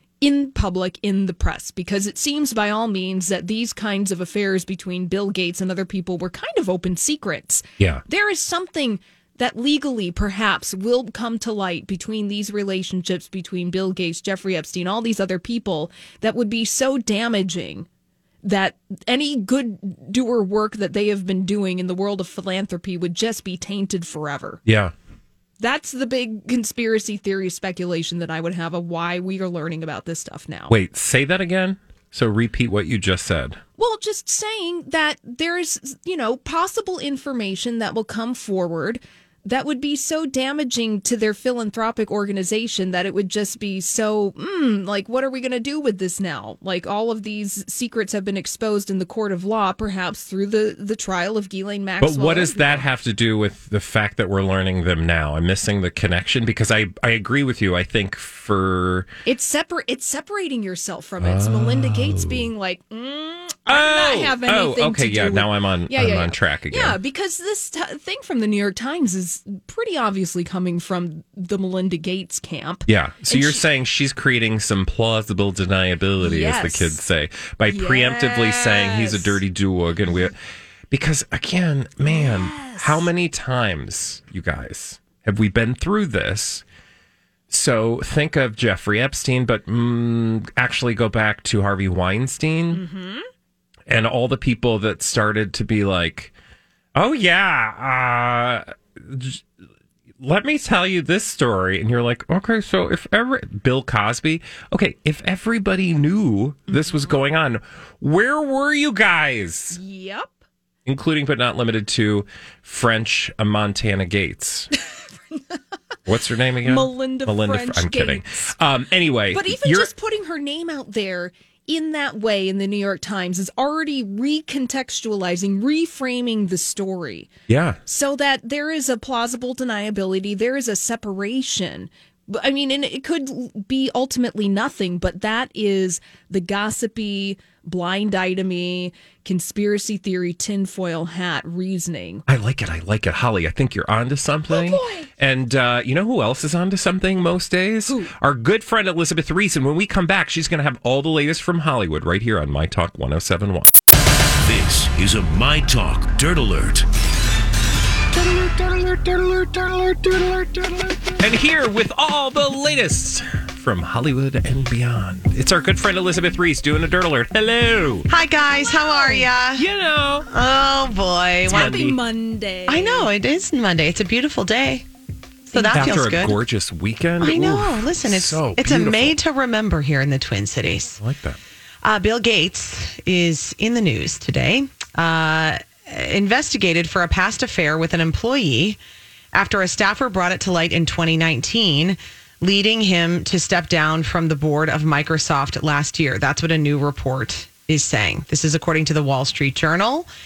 In public, in the press, because it seems by all means that these kinds of affairs between Bill Gates and other people were kind of open secrets Yeah. there is something that legally perhaps will come to light between these relationships between Bill Gates, Jeffrey Epstein, all these other people that would be so damaging that any good doer work that they have been doing in the world of philanthropy would just be tainted forever. Yeah. That's the big conspiracy theory speculation that I would have of why we are learning about this stuff now. Wait, say that again. So repeat what you just said. Well, just saying that there's, you know, possible information that will come forward that would be so damaging to their philanthropic organization that it would just be so, mm, like, what are we going to do with this now? Like, all of these secrets have been exposed in the court of law, perhaps through the, the trial of Ghislaine Maxwell. But what does that have to do with the fact that we're learning them now? I'm missing the connection because I, I agree with you. I think for It's separate. It's separating yourself from it. It's Melinda Gates being like, mm, I Oh, not have oh, okay, to yeah, with- now I'm on- I'm on track again. Yeah, because this t- thing from the New York Times is pretty obviously coming from the Melinda Gates camp. yeah. So And you're she- saying she's creating some plausible deniability, as the kids say, by preemptively saying he's a dirty doog, and we. Because again, man, how many times, you guys, have we been through this? So think of Jeffrey Epstein, but mm, actually go back to Harvey Weinstein and all the people that started to be like, "Oh yeah, uh, let me tell you this story," and you're like, "Okay, so if every Bill Cosby, okay, if everybody knew this was going on, where were you guys?" Yep. including but not limited to French Montana Gates. What's her name again? Melinda French I'm kidding. Um, anyway, But even you're- just putting her name out there in that way in the New York Times is already recontextualizing, reframing the story. yeah, so that there is a plausible deniability, there is a separation. But, I mean, and it could be ultimately nothing, but that is the gossipy, blind itemy, conspiracy theory, tinfoil hat reasoning. I like it. I like it, Holly. I think you're onto something. Oh, boy. And uh, you know who else is onto something most days? Our good friend Elizabeth Ries. And when we come back, she's going to have all the latest from Hollywood right here on My Talk 1071. This is a My Talk Dirt Alert. And here with all the latest from Hollywood and beyond, it's our good friend Elizabeth Ries doing a dirt alert. Hello. Hi guys, how are ya? You know, Oh boy, Well, Happy Monday. I know it is Monday. It's a beautiful day, so that after feels a good. gorgeous weekend. I know. Oof, Listen, it's so it's a beautiful. made to remember here in the Twin Cities. I like that. Uh, Bill Gates is in the news today, uh, investigated for a past affair with an employee after a staffer brought it to light in 2019, leading him to step down from the board of Microsoft last year. That's what a new report is saying. This is according to the Wall Street Journal.